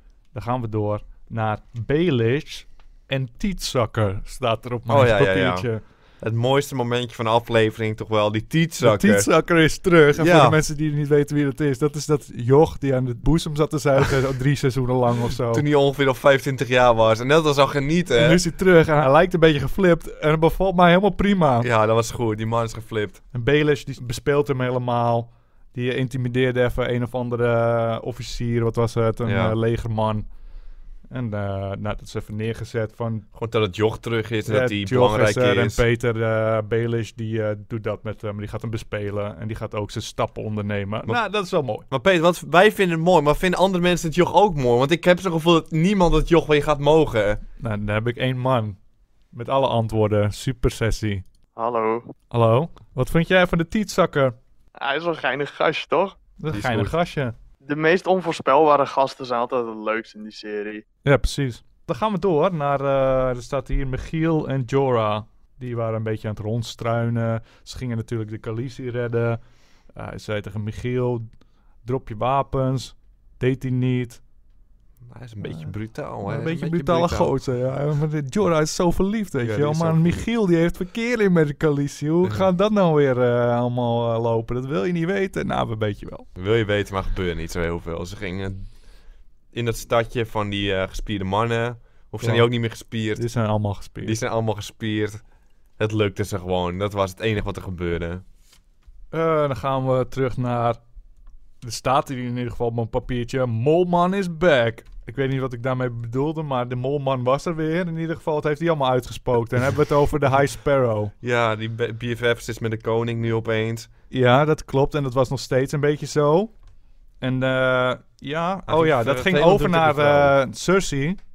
Dan gaan we door naar Baelish en Tietzakker, staat er op mijn Oh, ja, ja, ja. papiertje. Het mooiste momentje van de aflevering toch wel. Die De tietzakker. Tietzakker is terug. En Ja. voor de mensen die niet weten wie dat is, dat is dat joch die aan het boezem zat te zuigen zo drie seizoenen lang of zo. Toen hij ongeveer op 25 jaar was. En net als al genieten. En hè. nu is hij terug en hij lijkt een beetje geflipt en dat bevalt mij helemaal prima. Ja, dat was goed. Die man is geflipt. En Baelish die bespeelt hem helemaal. Die eh, intimideerde even een of andere eh, officier, wat was het, een Ja. eh, legerman. En eh, nou, dat is even neergezet van... Gewoon dat het joch terug is en eh, dat hij Tjorg belangrijk er is. En Peter eh Baelish, die eh, doet dat met hem. Die gaat hem bespelen en die gaat ook zijn stappen ondernemen. Maar- nou, dat is wel mooi. Maar Peter, wat, wij vinden het mooi, maar vinden andere mensen het joch ook mooi? Want ik heb zo'n gevoel dat niemand het joch weer gaat mogen. Nou, dan heb ik één man. Met alle antwoorden. Super sessie. Hallo. Hallo? Wat vind jij van de eh? tietzakker? Hij is wel een geinig gastje, toch? Dat Die is is geen goed. gastje. De meest onvoorspelbare gasten zijn altijd het leukst in die serie. Ja, precies. Dan gaan we door naar... eh, er staat hier Michiel en Jorah. Die waren een beetje aan het rondstruinen. Ze gingen natuurlijk de Khaleesi redden. Eh, hij zei tegen Michiel... Drop je wapens. Deed hij niet. Hij is een Ja. beetje brutaal, hè. Oh, een beetje brutale gozer. Ja. Maar de Jorah is zo verliefd, weet Ja, je die wel. is Maar zo verliefd. Michiel die heeft verkering met de Khaleesi. Hoe Ja. gaat dat nou weer eh, allemaal eh, lopen? Dat wil je niet weten. Nou, we weet je wel. Wil je weten, maar gebeurt niet zo heel veel. Ze gingen in dat stadje van die eh, gespierde mannen. Of zijn Ja. die ook niet meer gespierd? Dit zijn allemaal gespeeld. Die zijn allemaal gespierd. Het lukte ze gewoon. Dat was het enige wat er gebeurde. Eh, dan gaan we terug naar... Er staat hier in ieder geval op mijn papiertje. Molman is back. Ik weet niet wat ik daarmee bedoelde, maar de Molman was er weer. In ieder geval, het heeft hij allemaal uitgespookt. En dan hebben we het over de High Sparrow. Ja, die B- BFF's is met de koning nu opeens. Ja, dat klopt. En dat was nog steeds een beetje zo. En eh, ja, Hij oh ging ja, ver- dat ging Vreemd over doet het naar niet wel. eh Cersei.